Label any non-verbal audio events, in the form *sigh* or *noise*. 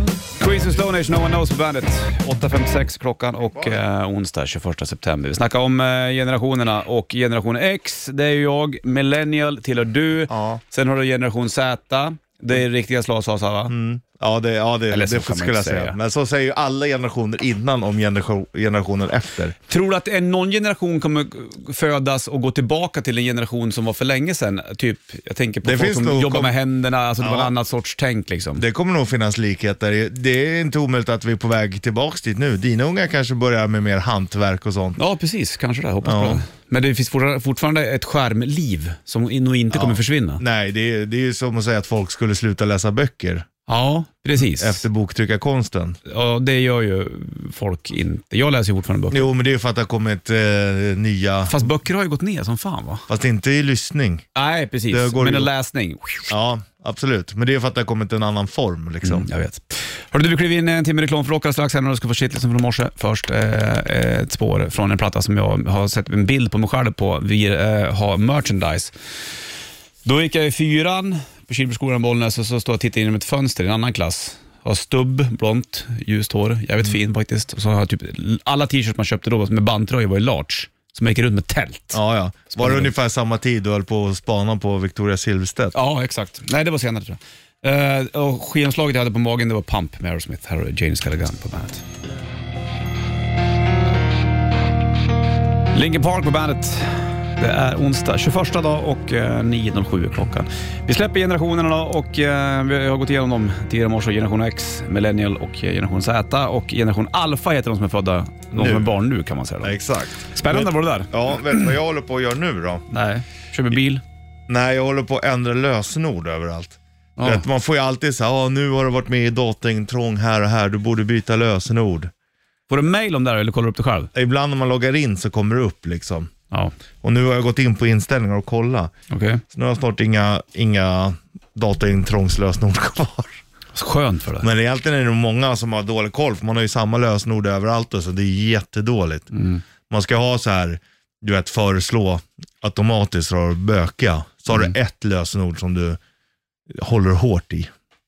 Queens of Stone Age, No One Knows på bandet. 8.56 klockan och eh, onsdag 21 september. Vi snackar om eh, generationerna och generation X, det är ju jag. Millennial tillhör du. Ja. Mm. Sen har du generation Z, det är riktiga slasasar va? Ja, det, ja, det, Eller så det kan man skulle jag inte säga. säga. Men så säger ju alla generationer innan om generation, generationen efter. Tror du att en, någon generation kommer födas och gå tillbaka till en generation som var för länge sedan? Typ, jag tänker på Det folk finns som nog- jobbar med händerna, alltså det var Ja. en annan sorts tänk liksom. Det kommer nog finnas likheter. Det är inte omöjligt att vi är på väg tillbaks dit nu. Dina unga kanske börjar med mer hantverk och sånt. Ja, precis. Kanske det. Hoppas Ja. på det. Men det finns fortfarande- fortfarande ett skärmliv som in- nog inte kommer försvinna. Nej, det är, det är ju som att säga att folk skulle sluta läsa böcker Ja, precis. efter boktryckarkonsten. Ja, det gör ju folk inte. Jag läser ju fortfarande böcker. Jo, men det är ju för att det har kommit eh, nya, Fast böcker har ju gått ner som fan va? fast inte i lyssning. Nej, precis. Det går Men ju- en läsning. Ja, absolut. Men det är för att det har kommit en annan form liksom. Mm, Jag vet. Hörru du, vi kliver in en timme reklam för Rockar strax här när du ska få shitlisten från morse. Först eh, ett spår från en platta som jag har sett en bild på mig själv på. Vi eh, har merchandise. Då gick jag i fyran på Kilbergsskolan i Bollnäs och så står jag och tittar in genom ett fönster i en annan klass. Jag har stubb, blont, ljust hår, jävligt fin faktiskt. Och så har jag typ, alla t-shirts man köpte då med bandtröjor var ju large. Så man gick runt med tält. Ja, ja. Var det ungefär samma tid du höll på att spana på Victoria Silvstedt? Ja, exakt. Nej, det var senare tror jag. Eh, och skivomslaget jag hade på magen det var Pump med Aerosmith. Här har du James Callaghan på bandet. Linkin Park på bandet. Det är onsdag 21 dag och eh, 9.07 är klockan. Vi släpper generationerna då och eh, vi har gått igenom dem tidigare i morse. Generation X, Millennial och eh, Generation Z. Och Generation Alpha heter de som är födda, de som Nu. är barn nu kan man säga. Då. Exakt. Spännande var det där. Ja, vet du vad jag håller på att göra nu då? Nej. Köper bil. Nej, jag håller på att ändra lösenord överallt. Ja. Vet, man får ju alltid säga, ah, nu har du varit med i datingtrång här och här, du borde byta lösenord. Får du mail om det här eller kollar du upp det själv? Ibland när man loggar in så kommer det upp liksom. Ja, Och nu har jag gått in på inställningar och kollat. okej. Så nu har jag snart inga, inga dataintrångslösenord *laughs* kvar. Skönt för dig. Men egentligen är det många som har dålig koll, för man har ju samma lösenord överallt och så. Det är jättedåligt. Man ska ha så här, du vet, föreslå automatiskt för att böka. Så har du ett lösenord som du håller hårt i.